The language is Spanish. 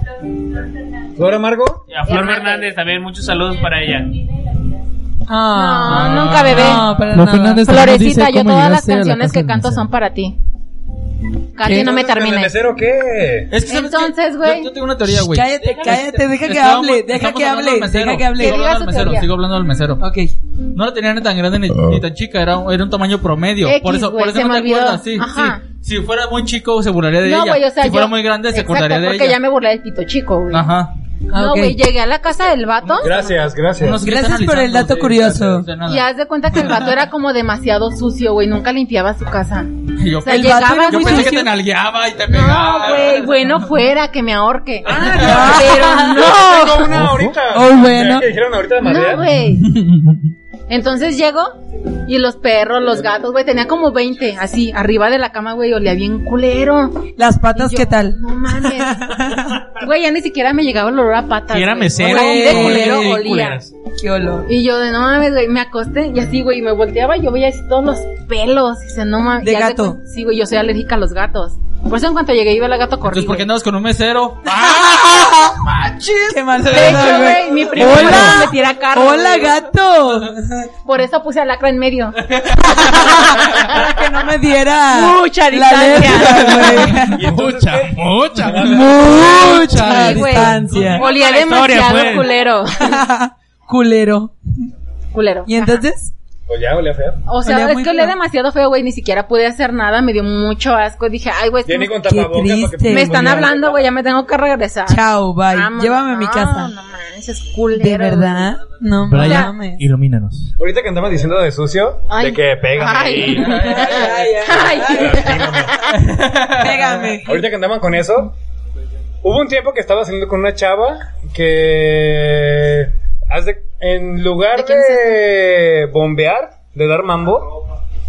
¿Flor amargo? Y a Flor Hernández también, muchos saludos para ella. Ah, No, nunca bebé. No, para Flor nada. Fernández también nos dice Florecita, yo cómo todas las llegaste a la canciones casa que del canto mesero. son para ti. ¿Y Katy, no me ¿El termines. mesero qué? Es que ¿sabes qué? Entonces, güey. Yo, yo tengo una teoría, güey. Cállate, cállate, deja que Estábamos- hable, deja estamos que hablando hable, del mesero. deja que hable. Que Sigo diga hablando su del mesero, teoría. sigo hablando del mesero. Ok. No la tenían ni tan grande ni, ni tan chica, era, un- era un tamaño promedio. X, por eso, güey, por eso se no me te olvidó. acuerdas, sí, Ajá. sí. Si fuera muy chico, se burlaría de No, ella. güey, o sea, si fuera yo- muy grande, se Exacto, acordaría de porque ella. ya me burlé del pito chico, güey. Ajá. Ah, No, ok. güey, llegué a la casa del vato Gracias, gracias. Unos Gracias gritan por el analizando, dato sí, curioso. de nada. y haz de cuenta que el vato era como demasiado sucio, güey. Nunca limpiaba su casa. Y yo, O sea, "Ay, vato llegaba era yo muy pensé que sucio. te nalgueaba y te No, pegaba. güey, bueno fuera que me ahorque. Ah, Pero Tengo una ahorita. Oh, bueno. ¿Qué dijeron ahorita de no, María? no, güey. Entonces llego y los perros, los gatos, güey, tenía como 20, así, arriba de la cama, güey, olía bien culero. Las patas, Y yo, ¿qué tal? No mames. Güey, ya ni siquiera me llegaba el olor a patas. Y era güey. mesero, O sea, de güey, culero y olía. culeras. Qué olor. Y yo de no mames, güey, me acosté y así, güey, me volteaba y yo veía así todos los pelos. Y se no mames. De y haz gato. cuen- sí, güey, yo soy alérgica a los gatos. Por eso en cuanto llegué iba la gato corriendo. Entonces, ¿por qué andabas con un mesero? Ah, Qué mal De hecho, pedo, güey, mi primo Hola. me tira carro. Hola, güey. gato. Por eso puse a lacra en medio. Para que no me diera Mucha distancia. alergia, güey. Y entonces, Mucha, ¿qué? mucha. Mucha Sí, güey. distancia. Olía la historia, demasiado pues. culero. Culero. culero. ¿Y entonces? Pues ya olía feo. O sea, Olía es muy que olía feo. demasiado feo, güey. Ni siquiera pude hacer nada. Me dio mucho asco. Dije, ay, güey, es que Ya ni me, con tapabocas. Qué porque- triste. me están hablando, güey. Ya me tengo que regresar. Chao, bye. Vámonos. Llévame a mi No, casa. No manches, culero. ¿De verdad? No Brian, mames. ilumínanos. Ahorita que andabas diciendo de sucio, Ay. de que pega. Ay. Ay, Ay. Pégame. Ahorita que andaban con eso, hubo un tiempo que estaba saliendo con una chava que hace en lugar ¿De quién de bombear, de dar mambo,